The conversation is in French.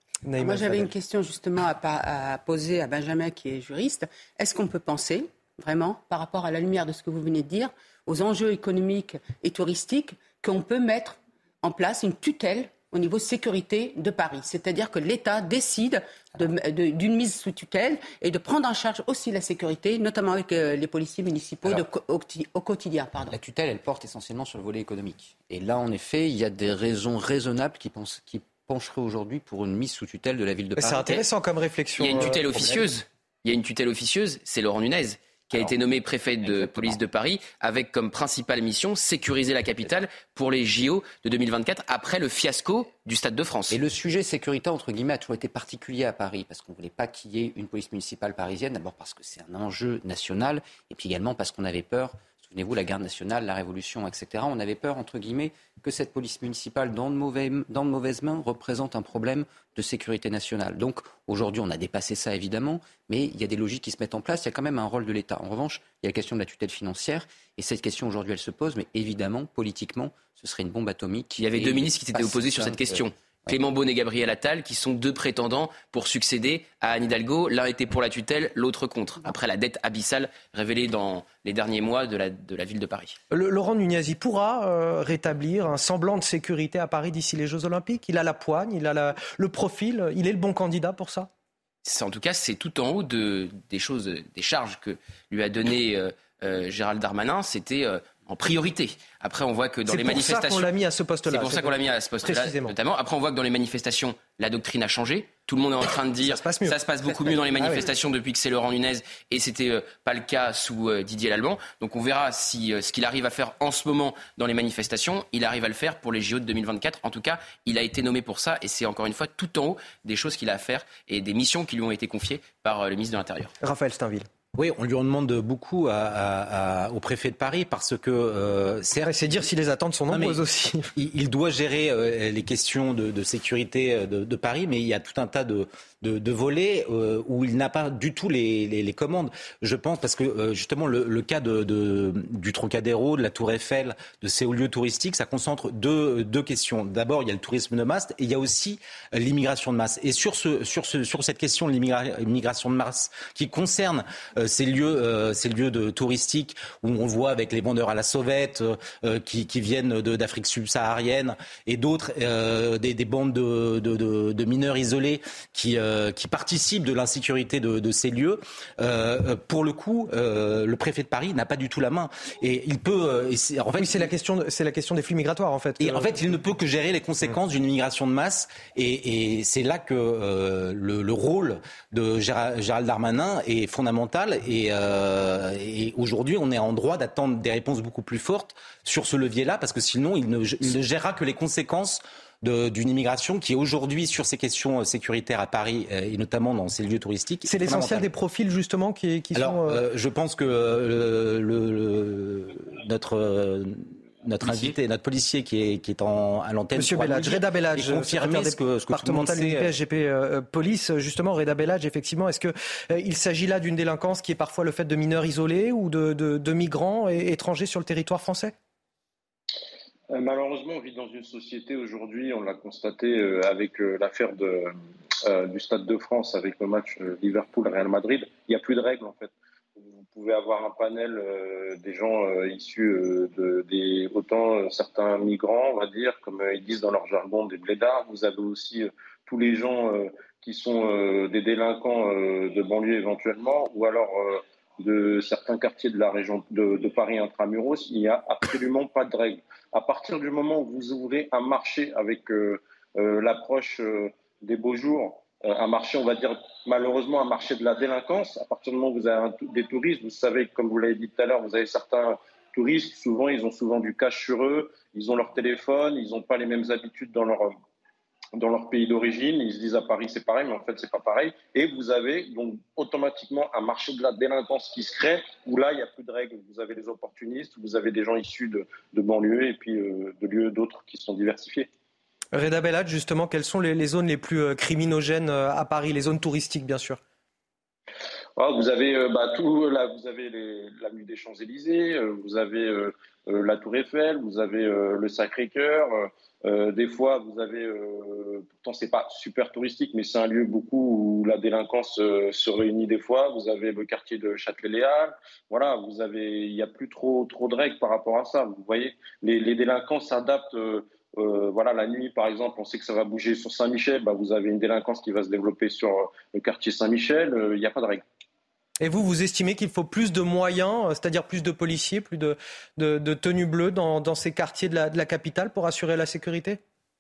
Moi, j'avais une question justement à poser à Benjamin, qui est juriste. Est-ce qu'on peut penser vraiment, par rapport à la lumière de ce que vous venez de dire, aux enjeux économiques et touristiques, qu'on peut mettre en place une tutelle au niveau sécurité de Paris. C'est-à-dire que l'État décide d'une mise sous tutelle et de prendre en charge aussi la sécurité, notamment avec euh, les policiers municipaux au, quotidien. Pardon. La tutelle, elle porte essentiellement sur le volet économique. Et là, en effet, il y a des raisons raisonnables qui, pensent, qui pencheraient aujourd'hui pour une mise sous tutelle de la ville de Paris. C'est intéressant comme réflexion. Il y a une tutelle euh, officieuse. Il y a une tutelle officieuse, c'est Laurent Nunez qui a été nommé préfet de police de Paris, avec comme principale mission sécuriser la capitale pour les JO de 2024 après le fiasco du Stade de France. Et le sujet sécurité, entre guillemets, a toujours été particulier à Paris, parce qu'on ne voulait pas qu'il y ait une police municipale parisienne, d'abord parce que c'est un enjeu national, et puis également parce qu'on avait peur Souvenez-vous, la garde nationale, la révolution, etc. On avait peur, entre guillemets, que cette police municipale, dans de, mauvais, dans de mauvaises mains, représente un problème de sécurité nationale. Donc, aujourd'hui, on a dépassé ça, évidemment, mais il y a des logiques qui se mettent en place. Il y a quand même un rôle de l'État. En revanche, il y a la question de la tutelle financière, et cette question, aujourd'hui, elle se pose, mais évidemment, politiquement, ce serait une bombe atomique. Il y avait deux ministres qui s'étaient opposés sur cette question. Clément Beaune et Gabriel Attal, qui sont deux prétendants pour succéder à Anne Hidalgo. L'un était pour la tutelle, l'autre contre, après la dette abyssale révélée dans les derniers mois de la, de la ville de Paris. Laurent Nunez, pourra euh, rétablir un semblant de sécurité à Paris d'ici les Jeux Olympiques? Il a la poigne, il a le profil, il est le bon candidat pour ça? En tout cas, c'est tout en haut de, des choses, des charges que lui a donné euh, euh, Gérald Darmanin. C'était en priorité. Après, on voit que dans les manifestations. C'est pour ça qu'on l'a mis à ce poste-là. C'est pour ça qu'on l'a mis à ce poste-là, notamment. Après, on voit que dans les manifestations, la doctrine a changé. Tout le monde est en train de dire ça se passe, mieux. Ça se passe beaucoup mieux dans les ah manifestations depuis que c'est Laurent Nunez et c'était euh, pas le cas sous euh, Didier Lallemand. Donc on verra si euh, ce qu'il arrive à faire en ce moment dans les manifestations, il arrive à le faire pour les JO de 2024. En tout cas, il a été nommé pour ça et c'est encore une fois tout en haut des choses qu'il a à faire et des missions qui lui ont été confiées par le ministre de l'Intérieur. Raphaël Steinville. Oui, on lui en demande beaucoup au préfet de Paris parce que euh, c'est dire si les attentes sont nombreuses aussi. Il, doit gérer euh, les questions de, sécurité euh, de, Paris, mais il y a tout un tas de, de, volets euh, où il n'a pas du tout les, les, commandes. Je pense parce que justement le, cas de, de, du Trocadéro, de la Tour Eiffel, de ces hauts lieux touristiques, ça concentre deux, deux questions. D'abord, il y a le tourisme de masse et il y a aussi l'immigration de masse. Et sur, ce, sur, ce, sur cette question de l'immigration de masse qui concerne ces lieux, ces lieux de, touristiques où on voit avec les vendeurs à la sauvette qui, qui viennent d'Afrique subsaharienne et d'autres, des, des, bandes de, de, mineurs isolés qui euh, qui participent de l'insécurité de, ces lieux, euh, pour le coup, euh, le préfet de Paris n'a pas du tout la main. Et il peut. en fait, c'est la question, c'est la question des flux migratoires en fait. Et en fait, il ne peut que gérer les conséquences d'une immigration de masse. Et, c'est là que le, rôle de Gérald Darmanin est fondamental. Et, et aujourd'hui, on est en droit d'attendre des réponses beaucoup plus fortes sur ce levier-là, parce que sinon, il ne, il ne gérera que les conséquences d'une immigration qui aujourd'hui sur ces questions sécuritaires à Paris et notamment dans ces lieux touristiques. C'est l'essentiel des profils justement qui, qui Alors, sont. je pense que le, le, notre notre invité, notre policier qui est, qui est en, à l'antenne. Monsieur Belladj, Reda Belladj, confirmer ce que, ce que départemental SGP euh, Police. Justement, Reda Belladj, effectivement, est-ce qu'il euh, il s'agit là d'une délinquance qui est parfois le fait de mineurs isolés ou de, de, de migrants et, étrangers sur le territoire français? Euh, Malheureusement, on vit dans une société aujourd'hui, on l'a constaté avec l'affaire de, du Stade de France, avec le match Liverpool-Real Madrid, il n'y a plus de règles en fait pouvez avoir un panel euh, des gens euh, issus euh, de des autant certains migrants, on va dire, comme ils disent dans leur jargon, des blédards. Vous avez aussi tous les gens qui sont des délinquants de banlieue éventuellement, ou alors de certains quartiers de la région de, Paris intramuros. Il n'y a absolument pas de règles. À partir du moment où vous ouvrez un marché avec l'approche des beaux jours un marché, on va dire malheureusement un marché de la délinquance. À partir du moment où vous avez des touristes, vous savez, comme vous l'avez dit tout à l'heure, vous avez certains touristes, souvent ils ont souvent du cash sur eux, ils ont leur téléphone, ils n'ont pas les mêmes habitudes dans leur dans leur pays d'origine, ils se disent à Paris c'est pareil, mais en fait c'est pas pareil. Et vous avez donc automatiquement un marché de la délinquance qui se crée, où là il n'y a plus de règles. Vous avez des opportunistes, vous avez des gens issus de, de banlieues et puis euh, de lieux d'autres qui sont diversifiés. Reda Bellad, justement, quelles sont les, zones les plus euh, criminogènes euh, à Paris, les zones touristiques, bien sûr? Ah, vous avez euh, bah, tout là, vous avez l'avenue des Champs-Élysées, vous avez la Tour Eiffel, vous avez le Sacré-Cœur. des fois, vous avez pourtant c'est pas super touristique, mais c'est un lieu beaucoup où la délinquance se réunit des fois. Vous avez le quartier de Châtelet-Léal. Voilà, il n'y a plus trop trop de règles par rapport à ça. Vous voyez, les délinquants s'adaptent euh, voilà, la nuit, par exemple, on sait que ça va bouger sur Saint-Michel. Bah, vous avez une délinquance qui va se développer sur euh, le quartier Saint-Michel. Euh, il n'y a pas de règle. Et vous, vous estimez qu'il faut plus de moyens, c'est-à-dire plus de policiers, plus de, de, tenues bleues dans, ces quartiers de la, capitale pour assurer la sécurité?